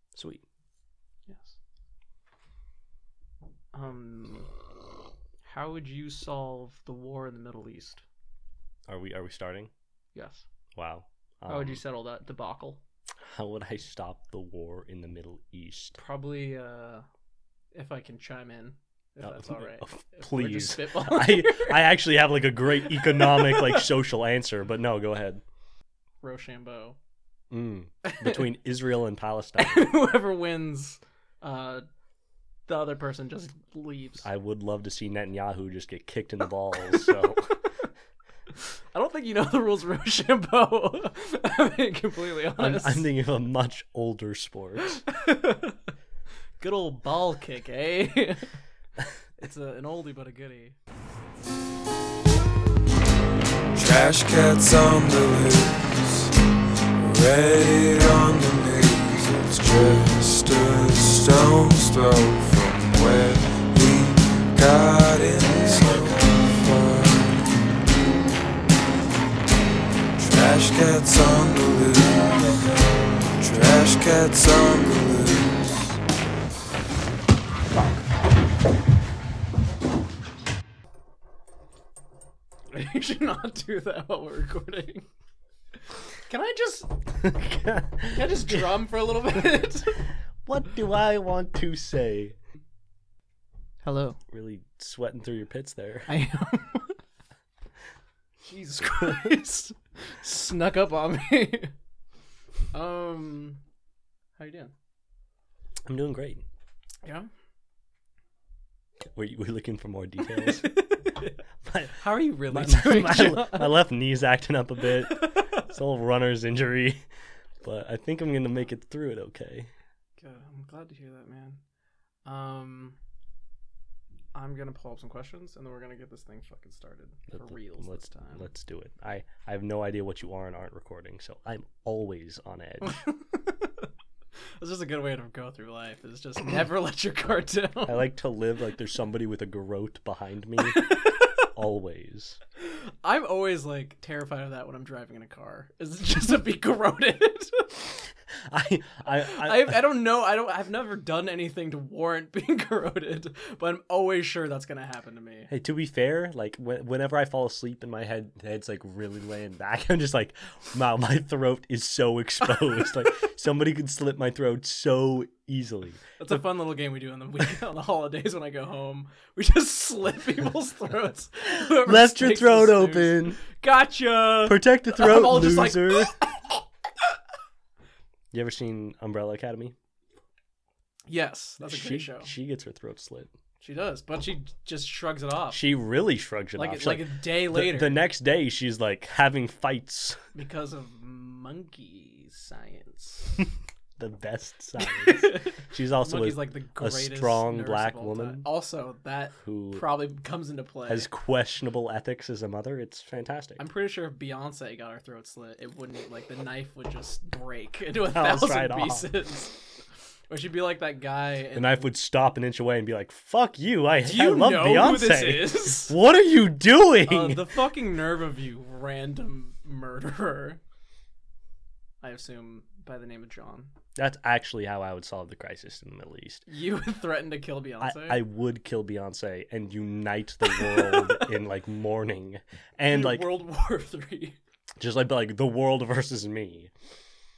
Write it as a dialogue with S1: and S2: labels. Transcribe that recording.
S1: Sweet.
S2: Yes. Um, how would you solve the war in the Middle East?
S1: Are we are we starting?
S2: Yes.
S1: Wow.
S2: how would you
S1: Um,
S2: settle that debacle?
S1: How would I stop the war in the Middle East?
S2: Probably, uh, if I can chime in, if
S1: Uh,
S2: that's all right.
S1: oh,
S2: If we're just
S1: please.
S2: spitballing
S1: I
S2: here.
S1: I actually have like a great economic like social answer, but no, go ahead.
S2: Rochambeau.
S1: Mm. Between Israel and Palestine.
S2: Whoever wins, uh, the other person just leaves.
S1: I would love to see Netanyahu just get kicked in the balls. So
S2: I don't think you know the rules of Rochambeau. I'm being completely
S1: I'm, I'm
S2: honest.
S1: thinking of a much older sport.
S2: Good old ball kick, eh? it's a, an oldie but a goodie.
S3: Trash cats on the loose, raid on the news. It's just a stone's throw from where he got in so far. Trash cats on the loose, trash cats on the loose.
S2: You should not do that while we're recording. Can I just can I just drum for a little bit?
S1: what do I want to say?
S2: Hello,
S1: Really sweating through your pits there.
S2: I am. Jesus Christ, snuck up on me. Um, how you doing?
S1: I'm doing great.
S2: Yeah.
S1: Were you, were you looking for more details? my,
S2: How are you really
S1: my,
S2: doing?
S1: my,
S2: John?
S1: my left knee's acting up a bit. It's a little runner's injury, but I think I'm gonna make it through it okay.
S2: Good. I'm glad to hear that, man. Um, I'm gonna pull up some questions, and then we're gonna get this thing fucking started for
S1: Let-
S2: reals
S1: let's,
S2: this time.
S1: Let's do it. I, I have no idea what you are and aren't recording, so I'm always on edge.
S2: This is a good way to go through life. Is just never let your guard down.
S1: I like to live like there's somebody with a garrote behind me. always.
S2: I'm always like terrified of that when I'm driving in a car. Is just to be corroded.
S1: I I, I,
S2: I I don't know. I don't. I've never done anything to warrant being corroded, but I'm always sure that's gonna happen to me.
S1: Hey, to be fair, like whe- whenever I fall asleep and my head head's like really laying back, I'm just like, wow, my throat is so exposed. like somebody could slit my throat so easily.
S2: That's a fun little game we do on the week on the holidays when I go home. We just slit people's throats. Whoever
S1: Left your
S2: takes the
S1: throat
S2: snooze.
S1: open.
S2: Gotcha.
S1: Protect the throat,
S2: all just like-
S1: loser. you ever seen Umbrella Academy?
S2: yes, that's a
S1: she,
S2: great show.
S1: She gets her throat slit.
S2: She does, but she just shrugs it off.
S1: She really shrugs it
S2: like
S1: off. She's
S2: like a day
S1: the-
S2: later
S1: the next day, she's like having fights.
S2: because of monkey science.
S1: The best science. She's also a,
S2: Monkey's like the
S1: a
S2: greatest
S1: strong
S2: nurse
S1: black
S2: of all time.
S1: woman
S2: Also, that
S1: who
S2: probably comes into play.
S1: has questionable ethics as a mother. It's fantastic.
S2: I'm pretty sure if Beyonce got her throat slit, it wouldn't e, like the knife would just break into a
S1: That was
S2: thousand
S1: right off.
S2: pieces. or she'd be like that guy.
S1: the
S2: In,
S1: knife would stop an inch away and be like, "Fuck you! I,
S2: Do
S1: I
S2: you
S1: love
S2: know
S1: Beyonce.
S2: who this is?
S1: What are you doing?"
S2: Uh, the fucking nerve of you, random murderer. I assume by the name of John,
S1: That's actually how I would solve the crisis in the Middle East.
S2: you would threaten to kill
S1: I,
S2: Beyonce.
S1: I would kill Beyonce and unite the world in like mourning and
S2: Dude,
S1: like
S2: World War Three.
S1: just like like the world versus me,